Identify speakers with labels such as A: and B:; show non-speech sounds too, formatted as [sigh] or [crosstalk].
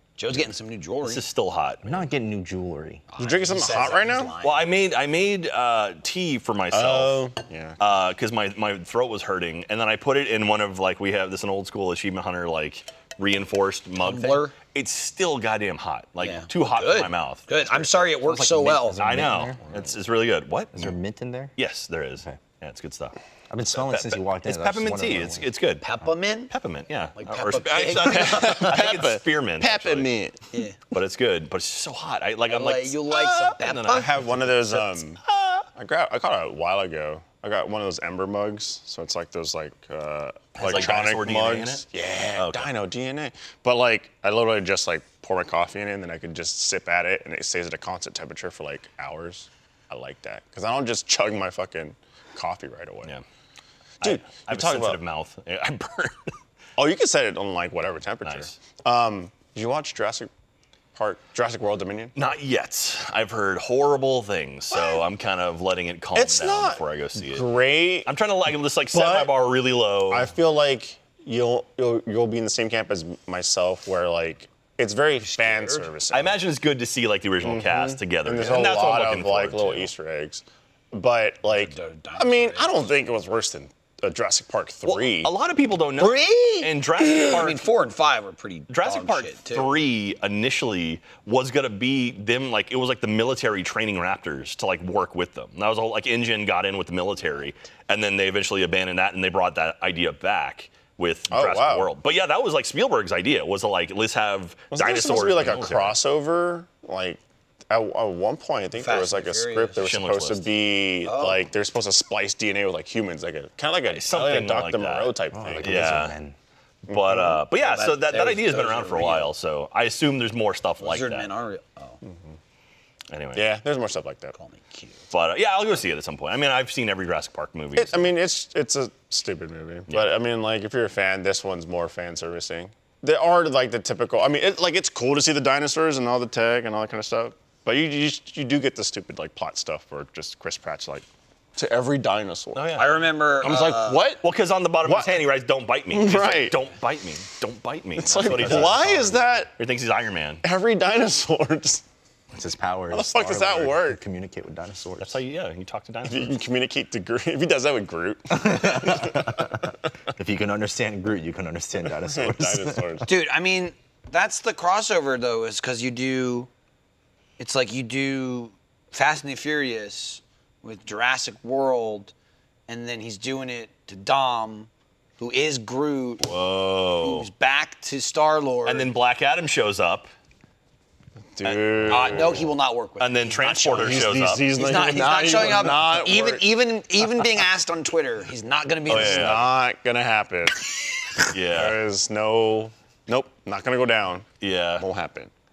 A: Joe's getting some new jewelry.
B: This is still hot.
C: We're not getting new jewelry.
D: You drinking something
A: says
D: hot
A: that
D: right
A: he's
D: now?
A: lying.
B: Well, I made I made uh, tea for myself.
D: Oh, yeah.
B: Because my, my throat was hurting, and then I put it in one of like we have this an old school achievement hunter like reinforced mug thing.
A: Tumbler?
B: It's still goddamn hot, like
A: Yeah.
B: too hot
A: Good.
B: for my mouth.
A: Good. I'm sorry it worked
C: like
A: so
C: mint.
A: well.
C: Is it
B: I
C: mint
B: know
C: there?
B: it's, it's really good. What?
C: Is there mint in there?
B: Yes, there is. Yeah, it's good stuff.
C: I've been smelling it since you walked in.
B: It's
C: I was just
B: peppermint tea.
C: wondering
B: It's
C: why.
B: it's good.
A: Peppermint?
B: Peppermint, yeah.
A: Like
B: Uh,
A: Peppa
B: sp- I, [laughs]
A: Pig?
B: I think- I think it's spearmint. actually.
D: Peppermint.
A: Yeah.
B: But it's good. But it's so hot. I like. I'm
A: Like,
B: like.
A: you like some
B: and then
D: I
A: pepper?
D: have one of those. Um, I grabbed. I caught it a while ago. I got one of those Ember mugs. So it's like those like uh,
B: like,
D: electronic
B: dinosaur DNA in
D: mugs.
B: it? Oh,
D: Yeah,
B: Okay.
D: Dino DNA. But like, I literally just like pour my coffee in it, and then I could just sip at it, and it stays at a constant temperature for like hours. I like that because I don't just chug my fucking coffee right away.
B: Yeah.
D: Dude,
B: I
D: you
B: have a
D: talk
B: sensitive
D: about.
B: mouth. [laughs] I burn.
D: Oh, you can set it on like whatever temperature.
B: Nice.
D: Um, did you watch Jurassic Park, Jurassic World Dominion?
B: Not yet. I've heard horrible things, so I'm kind of letting it calm
D: It's
B: down
D: not
B: before I go see it.
D: Great.
B: I'm trying to like I'm just like set my
D: But-
B: bar really low.
D: I feel like you'll you'll you'll be in the same camp as myself, where like it's very fan service.
B: I imagine it's good to see like the original cast together.
D: and Mm-hmm.
B: again,
D: there's a
B: that's what
D: lot
B: I'm
D: of
B: looking
D: like
B: forward
D: little
B: to.
D: Easter eggs, but like
A: The dinosaur
D: I mean,
A: eggs.
D: I don't think it was worse than uh, Jurassic Park
B: Well,
D: three.
B: a lot of people don't know.
A: Three?
B: And
D: [clears throat]
B: Jurassic Park
A: I mean, four and five are pretty.
B: Jurassic
A: dog
B: Park
A: shit, too.
B: 3 initially was going to be them like it was like the military training raptors to like work with them. And that was all like Engine got in with the military and then they eventually abandoned that and they brought that idea back with
D: Oh,
B: Jurassic
D: wow.
B: World. But yeah, that was like Spielberg's idea was to like let's have
D: was there
B: dinosaurs
D: supposed to be
B: in
D: like
B: the
D: a
B: military.
D: crossover? Like at, at one point, I think
A: Fast
D: there was like a
A: and
D: script that was
B: Schindler's
D: supposed
B: List. Oh.
D: to be like they're supposed to splice DNA with like humans, like a kind of like a
B: Something
D: like a Dr.
B: like that.
D: Moreau type
C: Oh,
D: thing.
C: like
B: Yeah.
C: lizard men.
B: But uh but yeah,
A: Well,
B: so
A: that-
B: that, that
A: those-
B: idea has been
A: those
B: around
A: are
B: for a
A: real.
B: while, so I assume there's more stuff like
A: Lizard
B: that.
A: men are. Oh,
B: Anyway.
D: Yeah, there's more stuff like that.
A: call me cute.
B: But uh, yeah, I'll go see it at some point. I mean, I've seen every Jurassic Park movie.
D: It, I
B: so-
D: mean, it's it's a stupid movie, but I mean, like if you're a fan, this one's more fan servicing. There are like the typical. I mean, it, like it's cool to see the dinosaurs and all the tech and all that kind of stuff, but you you, just- you do get the stupid like plot stuff where just Chris Pratt's like to every dinosaur.
B: Oh, yeah.
A: I remember. uh,
D: I was like, what?
B: Well, because on the bottom of his
D: What?
B: hand, he writes, "Don't bite me." He's like,
D: Right.
B: don't bite me. Don't bite me.
D: It's
B: That's
D: like,
B: what he does.
D: why is that
B: He thinks he's Iron Man.
D: every dinosaur? [laughs] Just,
C: It's his power. How
D: the fuck does that work?
C: Communicate with dinosaurs.
B: That's how you, yeah, you talk to
D: you
B: dinosaurs.
D: can communicate to Groot. [laughs] If he does that with
B: [laughs]
D: Groot,
C: if you can understand Groot, you can understand [laughs] dinosaurs.
D: dinosaurs.
A: Dude, I mean, that's the crossover though, is because you do. It's like you do Fast and the Furious with Jurassic World, and then he's doing it to Dom, who is Groot,
B: Whoa.
A: who's back to Star Lord.
B: And then Black Adam shows up,
D: Dude.
A: uh, no, he will not work with.
B: and
A: him.
B: then Transporter
D: he's,
B: shows
D: he's-
B: up.
D: he's
A: He's not, he's not
D: he
A: showing
D: will
A: up.
D: not
A: even
D: work.
A: even even being asked on Twitter, he's not going to be. in
B: Oh,
A: this
B: yeah,
A: stuff.
D: not gonna happen.
B: yeah,
D: There is no, nope, not gonna go down.
B: yeah.
D: Won't happen.